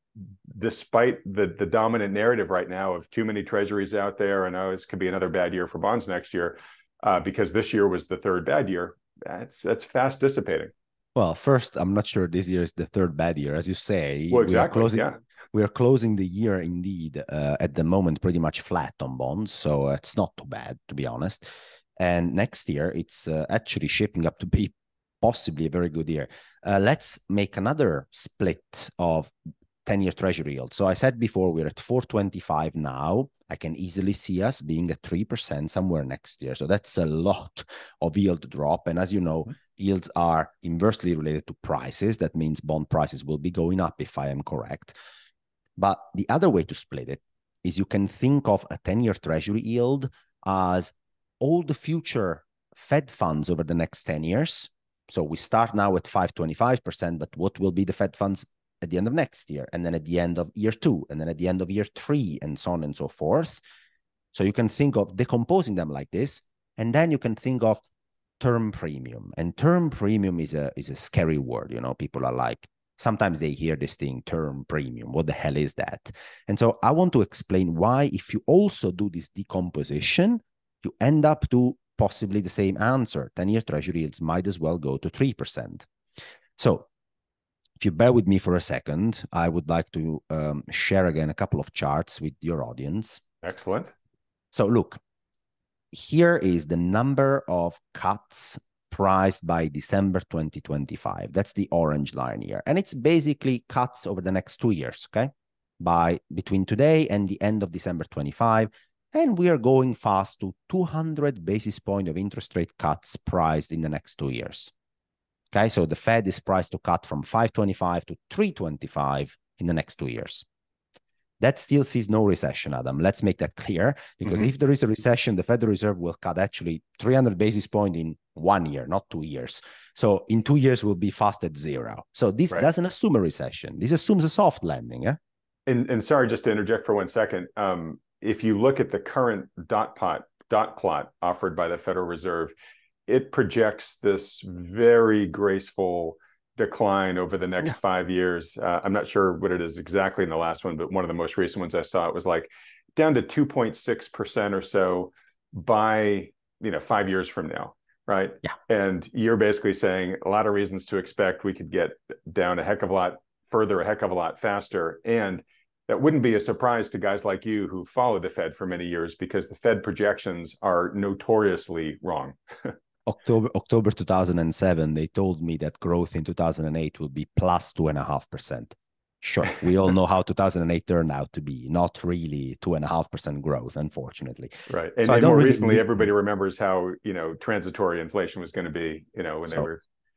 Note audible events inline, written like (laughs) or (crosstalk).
despite the the dominant narrative right now of too many treasuries out there and oh this could be another bad year for bonds next year uh, because this year was the third bad year that's that's fast dissipating. Well first i'm not sure this year is the third bad year. As you say well exactly we are closing, yeah. we are closing the year indeed uh, at the moment pretty much flat on bonds so it's not too bad to be honest. And next year it's uh, actually shaping up to be possibly a very good year uh, let's make another split of 10 year treasury yield. So I said before, we're at 425 now. I can easily see us being at 3% somewhere next year. So that's a lot of yield drop. And as you know, yields are inversely related to prices. That means bond prices will be going up if I am correct. But the other way to split it is you can think of a 10 year treasury yield as all the future Fed funds over the next 10 years. So we start now at 525%, but what will be the Fed funds at the end of next year, and then at the end of year two, and then at the end of year three, and so on and so forth. So you can think of decomposing them like this, and then you can think of term premium. And term premium is a is a scary word. You know, people are like, sometimes they hear this thing, term premium. What the hell is that? And so I want to explain why, if you also do this decomposition, you end up to possibly the same answer. 10 year treasury yields might as well go to 3%. So, if you bear with me for a second, I would like to um, share again a couple of charts with your audience. Excellent. So, look, here is the number of cuts priced by December 2025. That's the orange line here. And it's basically cuts over the next two years, okay? By between today and the end of December 25. And we are going fast to 200 basis point of interest rate cuts priced in the next two years. Okay, so the Fed is priced to cut from 525 to 325 in the next two years. That still sees no recession, Adam. Let's make that (laughs) clear. Because mm-hmm. if there is a recession, the Federal Reserve will cut actually 300 basis point in one year, not two years. So in two years, we'll be fast at zero. So this right. doesn't assume a recession. This assumes a soft landing. Yeah? And, and sorry, just to interject for one second. Um, if you look at the current dot plot, dot plot offered by the Federal Reserve, it projects this very graceful decline over the next yeah. five years. Uh, I'm not sure what it is exactly in the last one, but one of the most recent ones I saw, it was like down to 2.6% or so by, you know, five years from now. Right. Yeah. And you're basically saying a lot of reasons to expect we could get down a heck of a lot further, a heck of a lot faster. And that wouldn't be a surprise to guys like you who follow the Fed for many years because the Fed projections are notoriously wrong. (laughs) October October 2007, they told me that growth in 2008 will be plus two and a half percent. Sure, we all know how 2008 turned out to be. Not really two and a half percent growth, unfortunately. Right, and, so and more really recently, everybody remembers how you know transitory inflation was going to be. You know when so, they were.